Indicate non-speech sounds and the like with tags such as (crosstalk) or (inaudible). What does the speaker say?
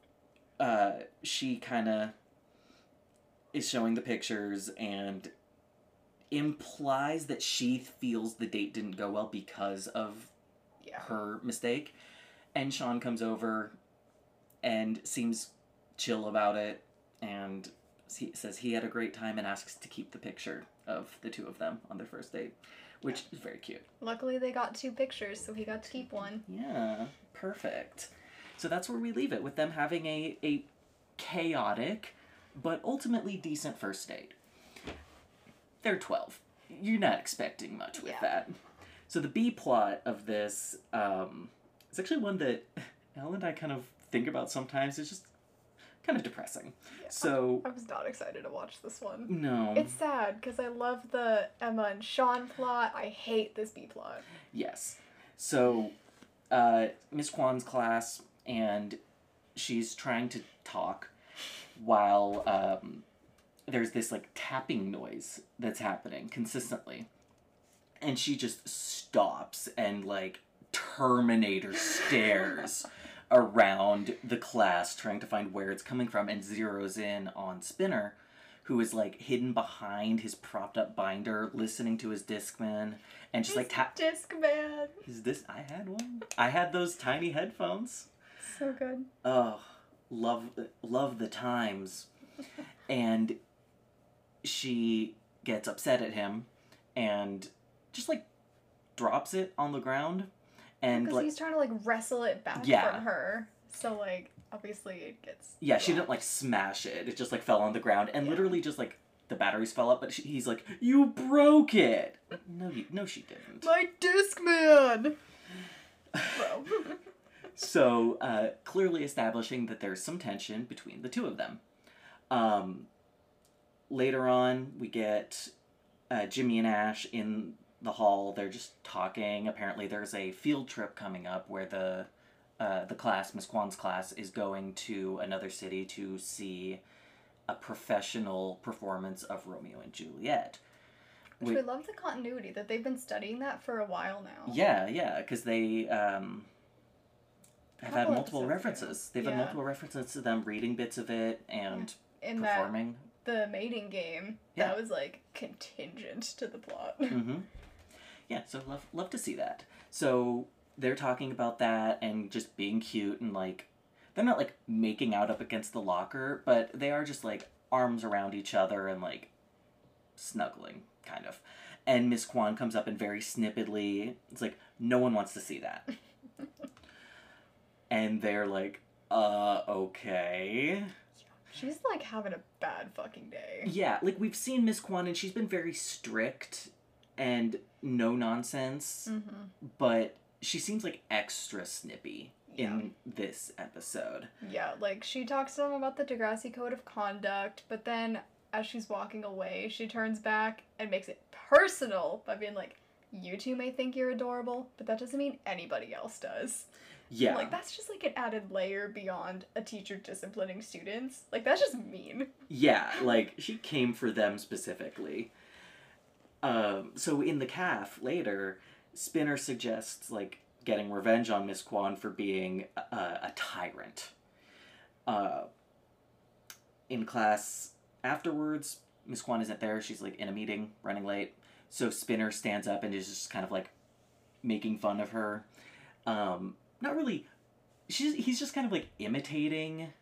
uh, she kind of is showing the pictures and implies that she feels the date didn't go well because of yeah. her mistake. And Sean comes over and seems chill about it and he says he had a great time and asks to keep the picture of the two of them on their first date, which is very cute. Luckily, they got two pictures, so he got to keep one. Yeah, perfect. So that's where we leave it with them having a, a chaotic but ultimately decent first date. They're 12. You're not expecting much with Yeah. that. So the B plot of this um, is actually one that (laughs) Elle and I kind of think about sometimes. It's just kind of depressing. Yeah. So, I was not excited to watch this one. no. It's sad because I love the Emma and Sean plot. I hate this B plot. Yes. So, uh, Miss Kwan's class, and she's trying to talk while um, there's this like tapping noise that's happening consistently. And she just stops and like Terminator stares around the class trying to find where it's coming from and zeroes in on Spinner, who is like hidden behind his propped up binder, listening to his Discman and just like tap. Disc man. Is this? I had one. I had those tiny headphones. So good. Oh, love love the times. (laughs) And she gets upset at him and just like drops it on the ground and Because like he's trying to like wrestle it back Yeah. from her. So like obviously it gets. Yeah, she didn't like smash it. It just like fell on the ground and Yeah. literally just like the batteries fell up. But she, he's like, "You broke it." No, you, no, she didn't. My disc man. Bro. (laughs) So uh, clearly establishing that there's some tension between the two of them. Um, later on, we get uh, Jimmy and Ash in the hall. They're just talking. Apparently, there's a field trip coming up where the uh, the class, Miss Kwan's class, is going to another city to see a professional performance of Romeo and Juliet. Which Wait. we love the continuity that they've been studying that for a while now. Yeah, yeah, because they um, have had multiple references. They've Yeah. had multiple references to them reading bits of it and In that performing. the mating game, Yeah. that was like contingent to the plot. hmm Yeah, so love love to see that. So they're talking about that and just being cute and like they're not like making out up against the locker, but they are just like arms around each other and like snuggling, kind of. And Miss Kwan comes up and very snippetly, it's like, no one wants to see that. (laughs) and they're like, uh, okay. She's like having a bad fucking day. Yeah, like we've seen Miss Kwan and she's been very strict and no nonsense, Mm-hmm. but she seems like extra snippy Yeah. in this episode. Yeah, like she talks to them about the Degrassi Code of Conduct, but then as she's walking away, she turns back and makes it personal by being like, You two may think you're adorable, but that doesn't mean anybody else does. Yeah. Like, that's just like an added layer beyond a teacher disciplining students. Like, that's just mean. Yeah, like she came for them specifically. Um, so in the calf later, Spinner suggests like getting revenge on Miss Kwan for being a, a tyrant. Uh, in class afterwards, Miss Kwan isn't there. She's like in a meeting, running late. So Spinner stands up and is just kind of like making fun of her. Um, not really. She's he's just kind of like imitating